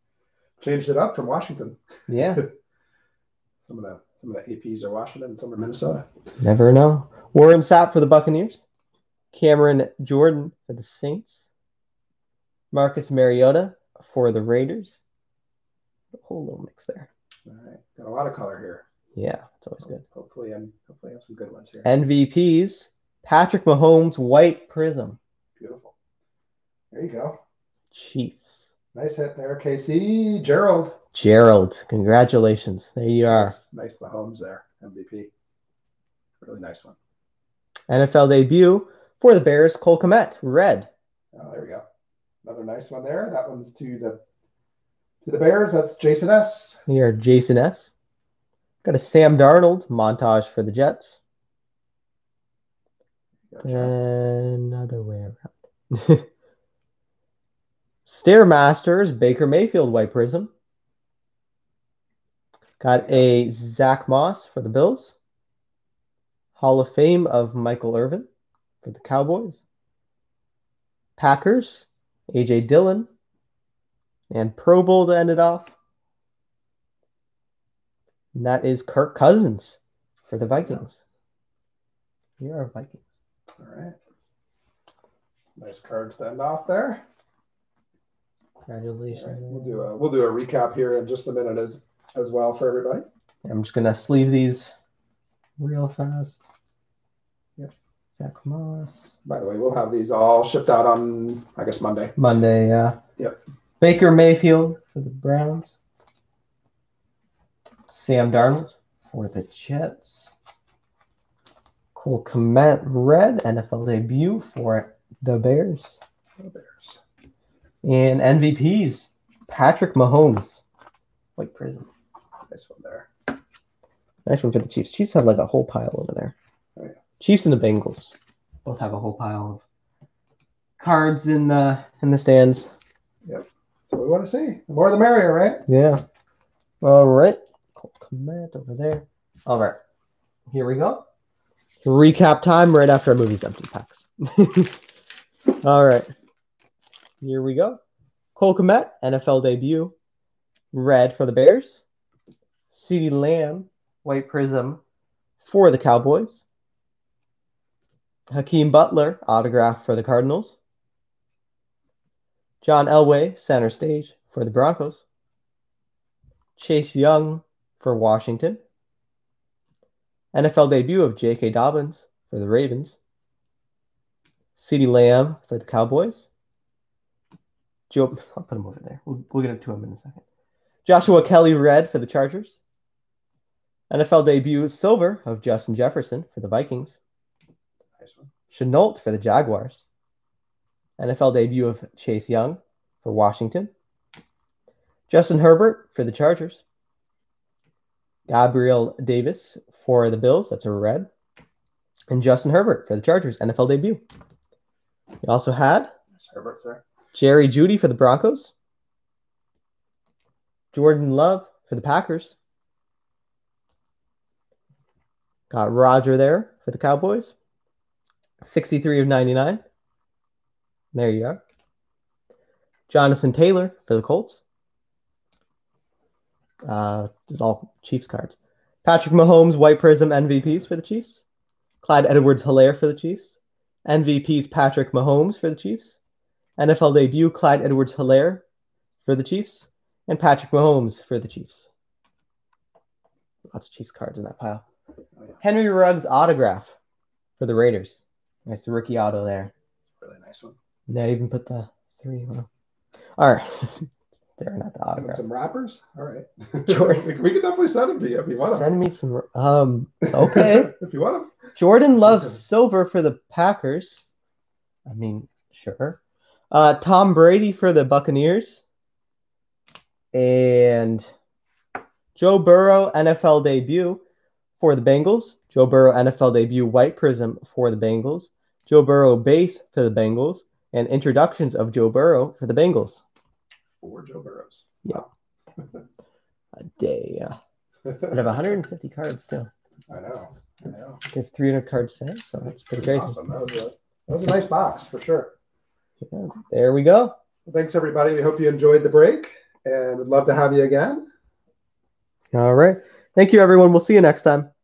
changed it up from Washington. Yeah. Some of the some of the APs are Washington, some are Minnesota. Never know. Warren Sapp for the Buccaneers. Cameron Jordan for the Saints. Marcus Mariota for the Raiders. A whole little mix there. All right, got a lot of color here. Yeah, it's always good. Hopefully, and hopefully, I have some good ones here. MVPs. Patrick Mahomes, White Prism. Beautiful. There you go. Chiefs. Nice hit there, KC. Gerald. Gerald, congratulations. There you are. Nice, nice Mahomes there, MVP. Really nice one. NFL debut for the Bears, Cole Kmet, red. Oh, there we go. Another nice one there. That one's to the to the Bears. That's Jason S. Here, Jason S. Got a Sam Darnold montage for the Jets. Jets. Another way around. Stare Masters, Baker Mayfield, White Prism. Got a Zach Moss for the Bills. Hall of Fame of Michael Irvin for the Cowboys. Packers, AJ Dillon. And Pro Bowl to end it off. And that is Kirk Cousins for the Vikings. You are Vikings. All right. Nice cards to end off there. Congratulations. right, we'll do a we'll do a recap here in just a minute as as well for everybody. I'm just gonna sleeve these real fast. Yep. Zach Moss. By the way, we'll have these all shipped out on I guess Monday. Monday, yeah. Yep. Baker Mayfield for the Browns. Sam Darnold for the Jets. Cole Kmet red NFL debut for the Bears. The Bears. And MVPs, Patrick Mahomes. White prism. Nice one there. Nice one for the Chiefs. Chiefs have like a whole pile over there. Oh, yeah. Chiefs and the Bengals both have a whole pile of cards in the in the stands. We want to see. The more the merrier, right? Yeah. All right. Command over there. All right. Here we go. Recap time right after our movie's empty packs. All right. Here we go. Cole Kmet, NFL debut. Red for the Bears. CeeDee Lamb, White Prism for the Cowboys. Hakeem Butler, autograph for the Cardinals. John Elway, center stage for the Broncos. Chase Young for Washington. NFL debut of J.K. Dobbins for the Ravens. CeeDee Lamb for the Cowboys. Joe, I'll put him over there. We'll, we'll get to him in a second. Joshua Kelley red for the Chargers. NFL debut silver of Justin Jefferson for the Vikings. Nice one. Shenault for the Jaguars. NFL debut of Chase Young for Washington. Justin Herbert for the Chargers. Gabriel Davis for the Bills. That's a red. And Justin Herbert for the Chargers. NFL debut. We also had Nice Herbert's there. Jerry Jeudy for the Broncos. Jordan Love for the Packers. Got Roger there for the Cowboys. 63 of 99. There you are. Jonathan Taylor for the Colts. Uh, is all Chiefs cards. Patrick Mahomes, White Prism MVPs for the Chiefs. Clyde Edwards Helaire for the Chiefs. MVPs Patrick Mahomes for the Chiefs. NFL debut Clyde Edwards Helaire for the Chiefs. And Patrick Mahomes for the Chiefs. Lots of Chiefs cards in that pile. Oh. Henry Ruggs autograph for the Raiders. Nice rookie auto there. Really nice one. Not even put the three. Well. All right. They're not the autograph. some wrappers? All right. Jordan. we, we can definitely send them to you if you want them. Send me some. Um. Okay. if you want them. Jordan loves Okay. silver for the Packers. I mean, sure. Uh, Tom Brady for the Buccaneers. And Joe Burrow NFL debut for the Bengals. Joe Burrow NFL debut white prism for the Bengals. Joe Burrow base for the Bengals. And introductions of Joe Burrow for the Bengals. Four Joe Burrows. Yeah. A day. Yeah. But I have 150 cards still. I know. I know. It's 300 cards set, so that's pretty crazy. Awesome. That was, a, that was a nice box for sure. Yeah, there we go. Thanks, everybody. We hope you enjoyed the break and would love to have you again. All right. Thank you, everyone. We'll see you next time.